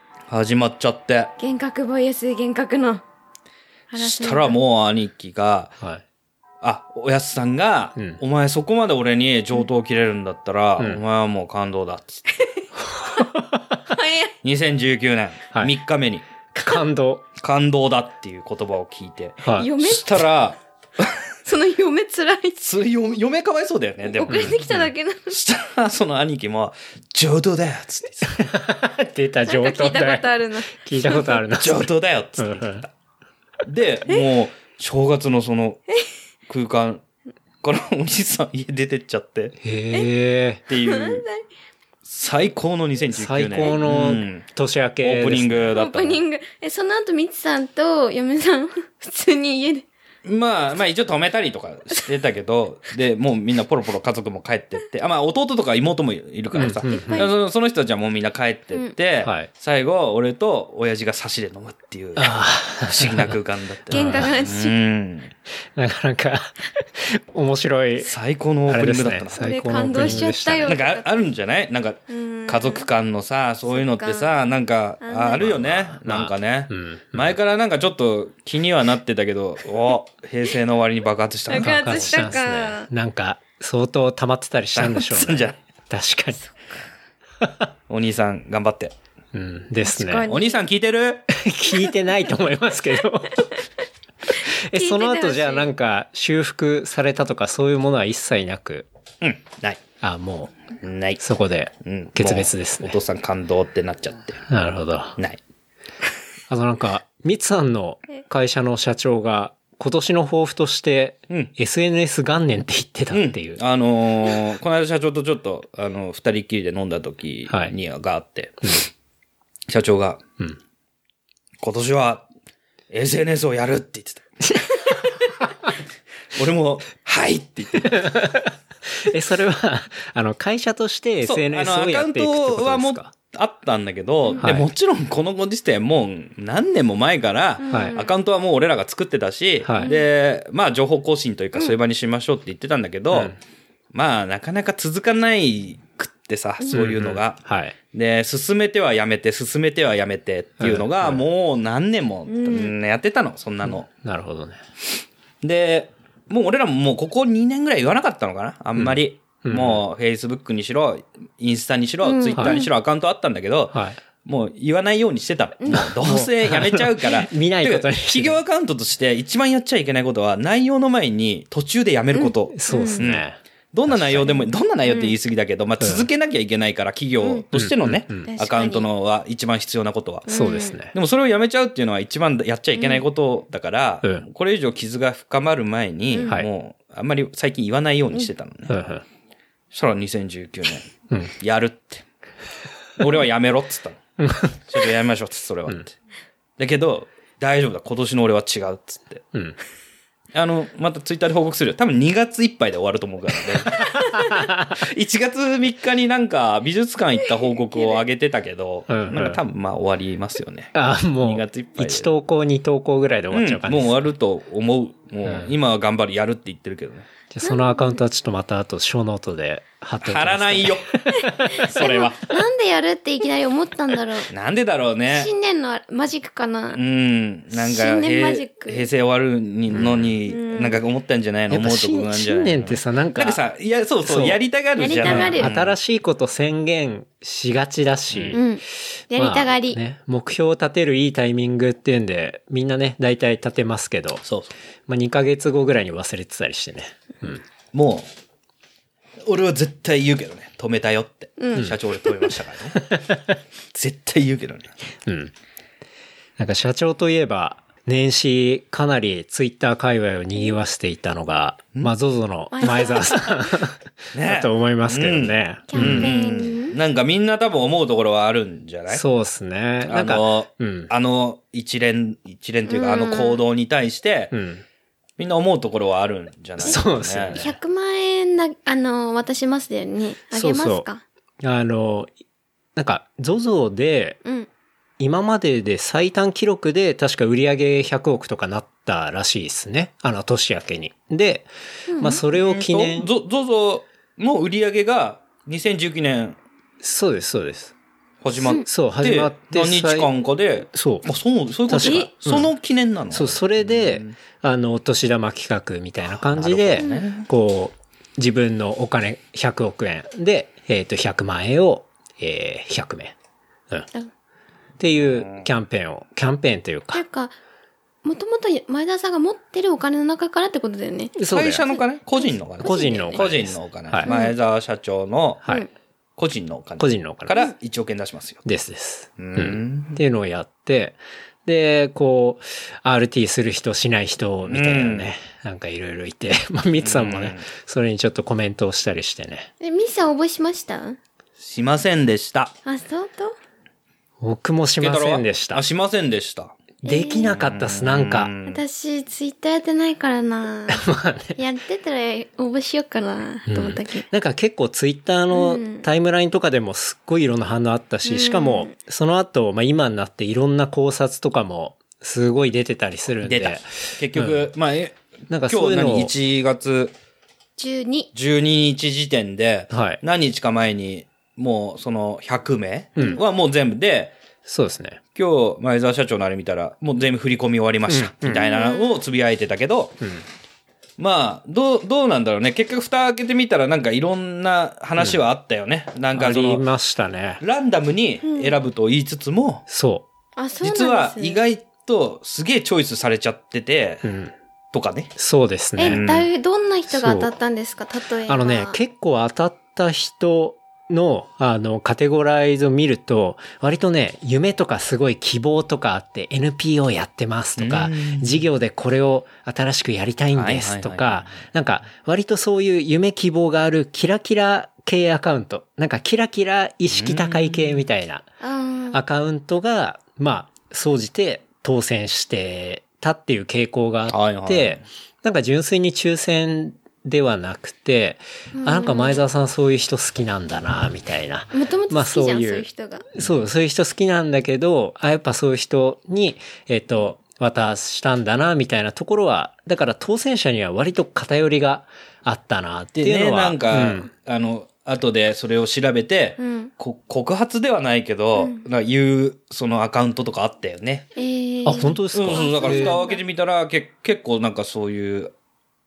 始まっちゃって。幻覚 VS 幻覚の。したらもう兄貴が、はい。あ、おやすさんが、うんお前そこまで俺に上等切れるんだったら、うんお前はもう感動だっつって。う。早 い。 2019年、はい3日目に、感 動。感動だっていう言葉を聞いて。はい。嫁そ、したら、その嫁つらい。つ嫁嫁かわいそうだよね、でも遅。れてきただけなの。そしたら、その兄貴も、上等だよっつって言って出たな上んか聞等いたこだとよ。あるの。聞いたことあるな た。。上等だよっつ って言ってた。で、もう、正月のその、空間からお兄さん家出てっちゃっへて。えっ。ていう、最高の2019年。最高うのん年明オけですね。ープニングオだーったプの。ニング。え、その後、みちさんと嫁さん、普通に家でまあ、まあ一応止めたりとかしてたけど、 で、もうみんなポロポロ家族も帰ってって、あ、まあ弟とか妹もいるからさ、うんうんうんだからそのその人たちはもうみんな帰ってって、うんはい最後、俺と親父が差しで飲むっていう、不思議な空間 だった。喧嘩がなうし。ん。なかなか 面白い。最高のオープニングだったな。あれですね最高これのオープニン感グ動でししちゃたねった なよ。んかああるんじゃないなんか、うん家族間のさ、そういうのってさ、なんか、ああるよね。なんかね。うん前からなんかちょっと気にはなってた けど、お、平成の終わりに爆発したな。爆発したか爆発したんですねなんか、相当溜まってたりしたんでしょう爆発したんじゃねない。確かに。お兄さん頑張って。うん、です確かねに。お兄さん聞いてる聞いてないと思いますけど。え、聞いてたその後じゃあしなんか修復されたとかそういうものは一切なく、うん、ない。あ、もない。う、そこでうん、決別ですもうねお父。さん感動ってなっちゃって。なるほど。ない。あとなんか、ミツさんの会社の社長が、今年の抱負としてうん SNS 元年って言ってたっていう。あのー この間社長とちょっと、あの、二人っきりで飲んだ時にはがあって、社長が、うん今年は SNS をやるって 言ってた。俺も、はいって言ってた。え、それは、あの、会社としてそう SNS あのをやっていくってことですアカウントはもかうあったんだけど、ではいもちろんこのご時世もう何年も前から、はいアカウントはもう俺らが作ってたし、はいで、まあ情報更新というかそういう場にしましょうって言ってたんだけど、うんまあなかなか続かないくってさ、そういうのが。はい。で、進めてはやめて、進めてはやめてっていうのが、うんもう何年もんやってたの、そんなの。なるほどね。で、もう俺らももうここ2年ぐらい言わなかったのかなあんまり。うんもう Facebook にしろ、インスタにしろ、Twitter にしろアカウントあったんだけど、はい。もう言わないようにしてたの。もうどうせやめちゃうから。 見ないことにてか企業アカウントとして一番やっちゃいけないことは、内容の前に途中でやめること。そうですね。どんな内容でも、どんな内容って言い過ぎだけど、まあ続けなきゃいけないから、企業としてのねうんうんう、んアカウントのは一番必要なことは。そうですね。でもそれをやめちゃうっていうのは一番やっちゃいけないことだから、うんこれ以上傷が深まる前に、はいもうあんまり最近言わないようにしてたのね。うんうんそしたら2019年、うんやるって。俺はやめろっつったの。ちょっとやめましょうっつって、それはって。だけど、大丈夫だ。今年の俺は違うっつって。うん。あの、またツイッターで報告するよ。多分2月いっぱいで終わると思うからね。1月3日になんか美術館行った報告を上げてたけど、うんうんなんか多分まあ終わりますよね。あ、も2う、月いっぱいで1投稿、2投稿ぐらいで終わっちゃううん感もじうです終ねわると思う。もううん今は頑張る、やるって言ってるけどね。じゃあそのアカウントはちょっとまた後、小ノートで貼っておきます貼らないよ。それは。なんでやるっていきなり思ったんだろう。なんでだろうね。新年のマジックかなう。ん。なんか新年平、マジック平成終わるのに、なんか思ったんじゃないのやっ思ぱうとこなん新じゃない新の年ってさ、なんなんかか、さ、いや、そうそ、そううやりたがるじゃやなりたがる新い。しいこと宣言しがちだし、うん。やりたがり。まあね、目標を立てるいいタイミングっていうんで、みんなね、大体立てますけど、そうそまあ2ヶ月後ぐらいに忘れてたりしてね。うん。う。もう、俺は絶対言うけどね。止めたよって。社長で止めましたからね。絶対言うけどね。うん。なんか社長といえば、年始かなりツイッター界隈を賑わしていたのが、まあ ZOZO の前澤さん ねだと思いますけどね。キャンペーンに。なんかみんな多分思うところはあるんじゃないそうですね。なあんか、の、うん。あの一連、一連というか、あの行動に対して、うん。みんな思うところはあるんじゃないそうですね100万円な、あの、渡しますよね。あげますかそううそあの、なんか ZOZO で、ん。今までで最短記録で確か売り上げ100億とかなったらしいですね。あの年明けに。で、まあそれを記念、ゾゾゾの売り上げが2019年そうです、そうです。始まって、そう、始まって何日最間かで、そうあ、。そう、そういうこと確かその記念なのそう、それで、あの、お年玉企画みたいな感じで、こう、自分のお金100億円で、えっ、と、100万円を、えー、100名。うん。っていうキャンペーンを、キャンペーンというというか、か、もともと前田さんが持ってるお金の中からってことだよね。そうだ会よ社のお金個人のお金個人のお個金です人のお金。はい前澤社長のはい。個人のお金。個人のお金かですら1億円出しますよ。ですです。うっん。ていうのをやって、で、こう、RT する人、しない人、みたいなのね、なんかいろいろいて、 まあ、ミツさんもね、それにちょっとコメントをしたりしてね。え、ミサ応募しましたしませんでした。あ、そうと僕もしませんでしあ、た。しませんでした。できなかったっす、なんか。うん私、ツイッターやってないからな まあね。やってたら応募しようかなと思ったけど。なんか結構ツイッターうんのタイムラインとかでもすっごいいろんな反応あったし、しかもその後、まあ今になっていろんな考察とかもすごい出てたりするん出たで、。結局、まあ、えなん今か日そういうの何を、 ?1 月12。 12日時点で、はい何日か前に、もうその100名うんはもう全部で、そうですね。今日、前澤社長のあれ見たら、もう全部振り込み終わりました。みたいなのをつぶやいてたけど、まあ、どう、どうなんだろうね。結局、蓋開けてみたら、なんかいろんな話はあったよね。なんあかそりの、ましたね。ランダムに選ぶと言いつつも、そあ、そうなんです実ねは意外とすげえチョイスされちゃっててう。う、ん。とかね。そうですね。え、だいどんな人が当たったんですか例えば。あのね、結構当たった人の、あの、カテゴライズを見ると、割とね、夢とかすごい希望とかあって、NPO やってますとかうん、事業でこれを新しくやりたいんですとはいはいはいはか、なんか、割とそういう夢希望があるキラキラ系アカウント、なんかキラキラ意識高い系みたいなうん、アカウントが、まあ、総じて当選してたっていう傾向があって、はいはいなんか純粋に抽選ではなくて、あ、なんか前澤さんそういう人好きなんだな、みたいな。もともとま好あきじゃん、そうそういういう人が。そう、そういう人好きなんだけど、あ、やっぱそういう人に、えっ、と、渡したんだな、みたいなところは、だから当選者には割と偏りがあったな、ってでいうね、のは。なんか、うんあの、後でそれを調べて、うん。こ告発ではないけど、なんか言う、そのアカウントとかあったよね。えー、あ、本当ですそか、うそう、だからへー蓋を開けてみたら、け結構なんかそういう、